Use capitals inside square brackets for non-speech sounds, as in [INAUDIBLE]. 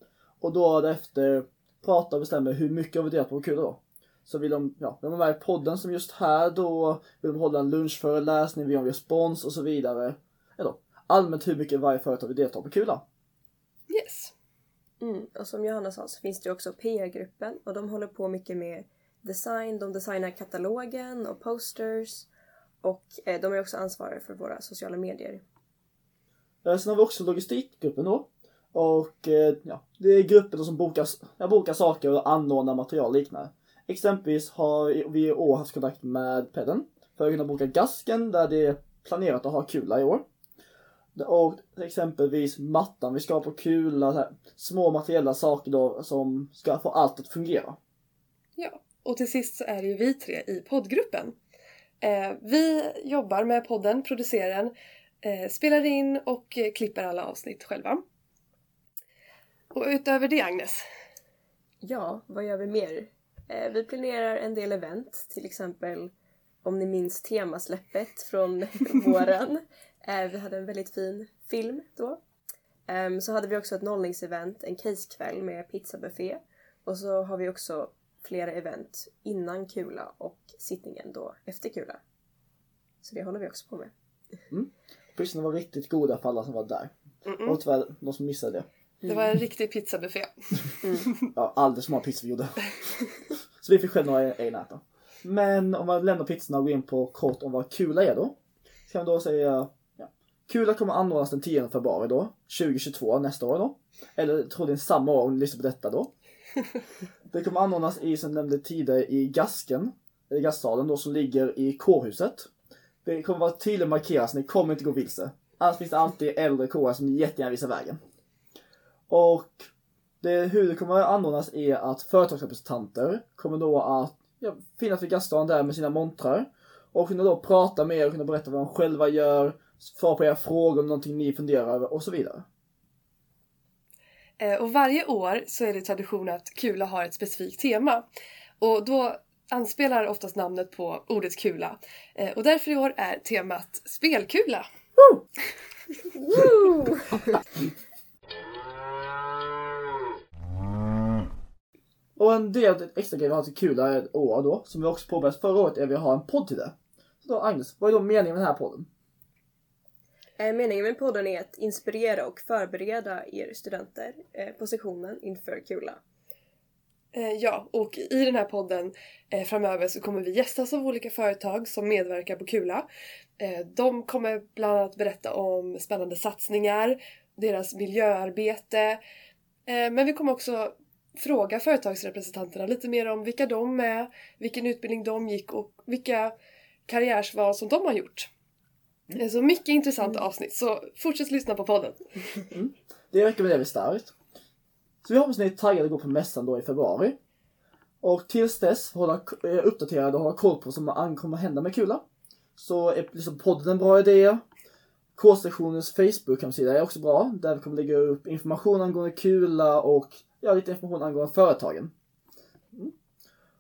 Och då därefter pratar och bestämmer hur mycket av det på Kula då. Så vill de, ja, vill de vara i podden som just här då, vill de hålla en lunchföreläsning, vill de göra spons och så vidare. Eller allmänt hur mycket varje företag vill delta på Kula. Yes. Mm. Och som Johanna sa så finns det också PR-gruppen och de håller på mycket med design. De designar katalogen och posters och eh, de är också ansvariga för våra sociala medier. Sen har vi också logistikgruppen då. Och eh, ja, det är grupper som bokar, ja, bokar saker och anordnar material och liknande. Exempelvis har vi i år haft kontakt med Pedden för att kunna boka Gasken där det är planerat att ha Kula i år. Och exempelvis mattan vi ska ha på Kula, här, små materiella saker då som ska få allt att fungera. Ja, och till sist så är det ju vi tre i poddgruppen. Eh, vi jobbar med podden, producerar den, eh, spelar in och eh, klipper alla avsnitt själva. Och utöver det Agnes? Ja, vad gör vi mer? Eh, vi planerar en del event, till exempel om ni minns temasläppet från [LAUGHS] våren. Eh, vi hade en väldigt fin film då. Um, så hade vi också ett nollningsevent, en casekväll med pizzabuffé. Och så har vi också flera event innan Kula och sittningen då efter Kula. Så det håller vi också på med. Mm. Pizzorna var riktigt goda för alla som var där. Mm -mm. Och tyvärr de som missade det. Det var en riktig pizzabuffé. Mm. ja, alldeles för många pizzor vi gjorde. så vi fick själv några egna äta. Men om man lämnar pizzorna och går in på kort om vad Kula är då. Kan man då säga Kula kommer anordnas den 10 februari då, 2022, nästa år då. Eller troligen samma år om ni lyssnar på detta då. Det kommer anordnas i, som nämnde tidigare, i Gasken, eller Gastsalen då, som ligger i kårhuset. Det kommer vara tydligt markerat så ni kommer inte gå vilse. Annars finns det alltid äldre kårar som ni jättegärna visar vägen. Och det, hur det kommer att anordnas är att företagsrepresentanter kommer då att ja, finnas vid gastsalen där med sina montrar och kunna då prata med er och kunna berätta vad de själva gör, svara på era frågor om någonting ni funderar över och så vidare. Eh, och varje år så är det tradition att Kula har ett specifikt tema. Och då anspelar oftast namnet på ordet kula. Eh, och därför i år är temat spelkula. Woo! Woo! [LAUGHS] [LAUGHS] [LAUGHS] det en ett extra grej vi har till kula ett år då, som vi också påbörjat förra året, är att vi har en podd till det. Så då Agnes, vad är då meningen med den här podden? Eh, meningen med podden är att inspirera och förbereda er studenter eh, på sessionen inför Kula. Eh, ja, och i den här podden framöver så kommer vi gästas av olika företag som medverkar på Kula. De kommer bland annat berätta om spännande satsningar, deras miljöarbete. Men vi kommer också fråga företagsrepresentanterna lite mer om vilka de är, vilken utbildning de gick och vilka karriärsval som de har gjort. Det är så mycket intressanta avsnitt så fortsätt lyssna på podden. [LAUGHS] Det rekommenderar vi starkt. Så vi hoppas ni är taggade att gå på mässan då i februari. Och tills dess, hålla eh, uppdaterade och hålla koll på vad som kommer att hända med Kula. Så är liksom podden en bra idé. K-sektionens Facebook-hemsida är också bra. Där vi kommer lägga upp information angående Kula och ja, lite information angående företagen. Mm.